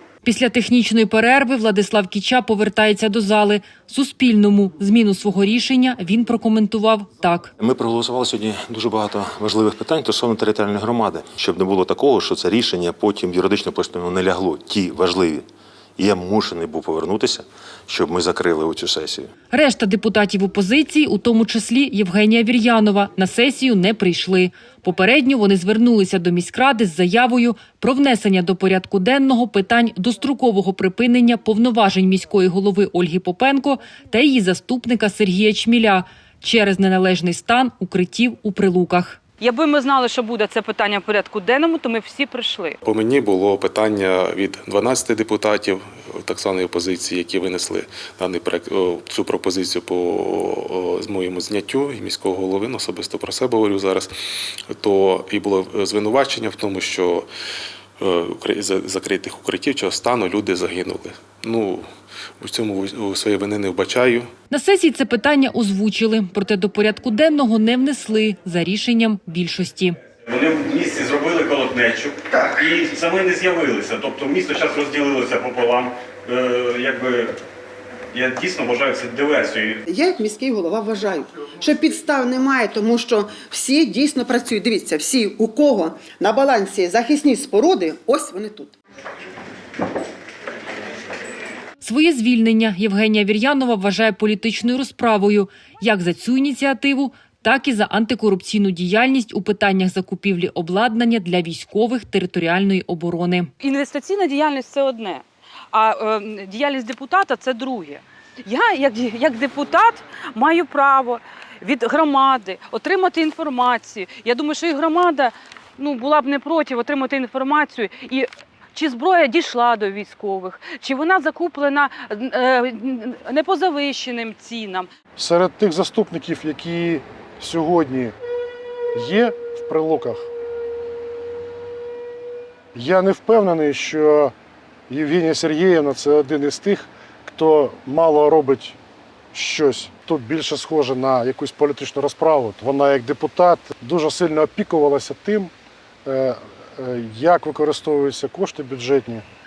Після технічної перерви Владислав Кіча повертається до зали. Суспільному зміну свого рішення він прокоментував так. Ми проголосували сьогодні дуже багато важливих питань стосовно територіальної громади, щоб не було такого, що це рішення потім юридично просто не лягло. Ті важливі. Я мушений був повернутися, щоб ми закрили цю сесію. Решта депутатів опозиції, у тому числі Євгенія Вір'янова, на сесію не прийшли. Попередньо вони звернулися до міськради з заявою про внесення до порядку денного питань дострокового припинення повноважень міської голови Ольги Попенко та її заступника Сергія Чміля через неналежний стан укриттів у прилуках. Якби ми знали, що буде це питання в порядку денному, то ми всі прийшли. По мені було питання від 12 депутатів так званої опозиції, які винесли даний проект, цю пропозицію по моєму зняттю і міського голови, особисто про себе говорю зараз. То і було звинувачення в тому, що е, закритих укриттів чи стану люди загинули. Ну у цьому у своєї вини не вбачаю. На сесії це питання озвучили, проте до порядку денного не внесли за рішенням більшості. Вони в місті зробили колотнечу і самі не з'явилися. Тобто місто зараз розділилося пополам. Е, якби я дійсно вважаю це диверсією. Я, як міський голова, вважаю, що підстав немає, тому що всі дійсно працюють. Дивіться, всі, у кого на балансі захисні споруди, ось вони тут. Своє звільнення Євгенія Вір'янова вважає політичною розправою як за цю ініціативу, так і за антикорупційну діяльність у питаннях закупівлі обладнання для військових територіальної оборони. Інвестиційна діяльність це одне, а е, діяльність депутата це друге. Я, як, як депутат, маю право від громади отримати інформацію. Я думаю, що і громада ну, була б не проти отримати інформацію. І чи зброя дійшла до військових, чи вона закуплена е, не цінам. Серед тих заступників, які сьогодні є в прилуках, я не впевнений, що Євгенія Сергіївна це один із тих, хто мало робить щось. Тут більше схоже на якусь політичну розправу. Вона, як депутат, дуже сильно опікувалася тим, е, е, як використовуються кошти бюджетні.